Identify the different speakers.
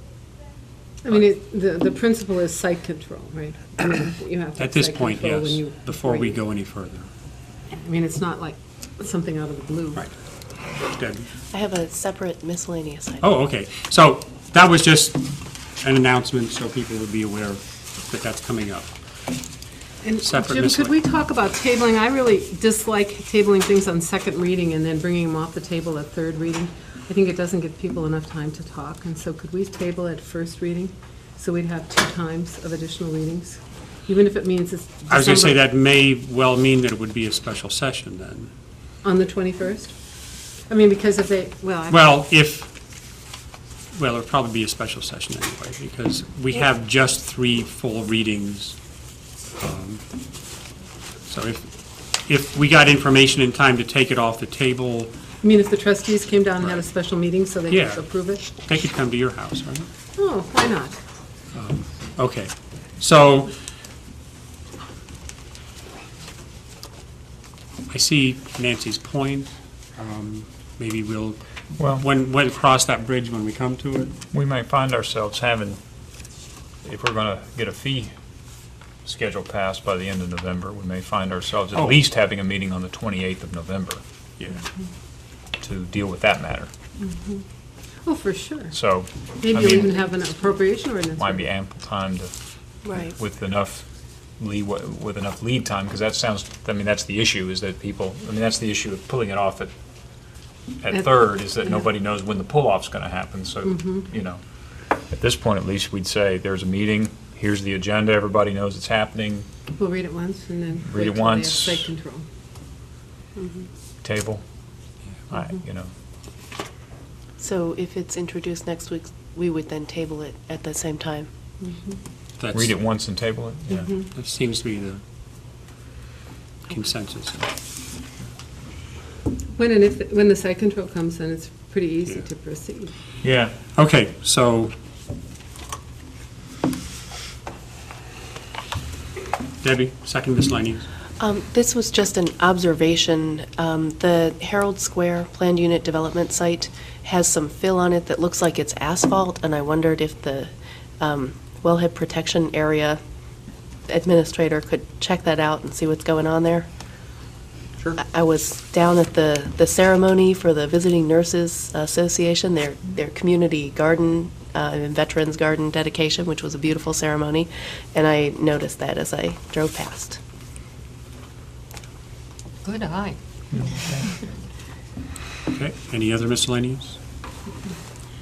Speaker 1: I mean, it- the, the principle is site control, right? I mean, you have to
Speaker 2: At this
Speaker 1: site
Speaker 2: point,
Speaker 1: control when
Speaker 2: yes,
Speaker 1: you-
Speaker 2: before we
Speaker 1: right.
Speaker 2: go any further.
Speaker 1: I mean, it's not like something out of the blue.
Speaker 2: Right. Good.
Speaker 3: I have a separate miscellaneous item.
Speaker 2: Oh, okay. So that was just an announcement, so people would be aware that that's coming up.
Speaker 1: And
Speaker 2: Separate
Speaker 1: Jim, could
Speaker 2: miscellane-
Speaker 1: we talk about tabling? I really dislike tabling things on second reading and then bringing them off the table at third reading. I think it doesn't give people enough time to talk, and so could we table at first reading? So we'd have two times of additional readings, even if it means it's
Speaker 2: I was going to say
Speaker 1: December-
Speaker 2: that may well mean that it would be a special session then.
Speaker 1: On the 21st? I mean, because if they, well, I-
Speaker 2: Well, if, well, it'll probably be a special session anyway, because we have just three full readings. Um, So if, if we got information in time to take it off the table,
Speaker 1: I mean, if the trustees came down and had a special meeting so they
Speaker 2: Yeah.
Speaker 1: could approve it?
Speaker 2: they could come to your house, right?
Speaker 1: Oh, why not?
Speaker 2: Okay, so I see Nancy's point. Um, Maybe we'll,
Speaker 4: Well,
Speaker 2: when, when, cross that bridge when we come to it.
Speaker 4: we may find ourselves having, if we're going to get a fee schedule passed by the end of November, we may find ourselves at
Speaker 2: Oh.
Speaker 4: least having a meeting on the 28th of November
Speaker 2: Yeah.
Speaker 4: to deal with that matter.
Speaker 1: Oh, for sure.
Speaker 4: So, I
Speaker 1: Maybe you'll even
Speaker 4: mean,
Speaker 1: have an appropriation ordinance.
Speaker 4: might be ample time to,
Speaker 3: Right.
Speaker 4: with enough leeway, with enough lead time, because that sounds, I mean, that's the issue, is that people, I mean, that's the issue of pulling it off at,
Speaker 1: At-
Speaker 4: at third, is that
Speaker 1: yeah.
Speaker 4: nobody knows when the pull-off's going to happen, so, you know. At this point, at least, we'd say, there's a meeting, here's the agenda, everybody knows it's happening,
Speaker 1: We'll read it once and then.
Speaker 4: Read
Speaker 1: wait till
Speaker 4: it
Speaker 1: they have
Speaker 4: once.
Speaker 1: Site control.
Speaker 4: table, I- you know.
Speaker 3: So if it's introduced next week, we would then table it at the same time.
Speaker 2: That's,
Speaker 4: Read it once and table it, yeah.
Speaker 2: that seems to be the consensus.
Speaker 1: When and if, when the site control comes in, it's pretty easy
Speaker 2: Yeah.
Speaker 1: to proceed.
Speaker 4: Yeah.
Speaker 2: Okay, so Debbie, second miscellaneous.
Speaker 3: Um, This was just an observation. Um, The Herald Square Planned Unit Development Site has some fill on it that looks like it's asphalt, and I wondered if the um, wellhead protection area administrator could check that out and see what's going on there.
Speaker 2: Sure.
Speaker 3: I- I was down at the, the ceremony for the Visiting Nurses Association, their, their community garden, uh, and Veterans Garden dedication, which was a beautiful ceremony, and I noticed that as I drove past.
Speaker 1: Good eye.
Speaker 2: Okay, any other miscellaneous?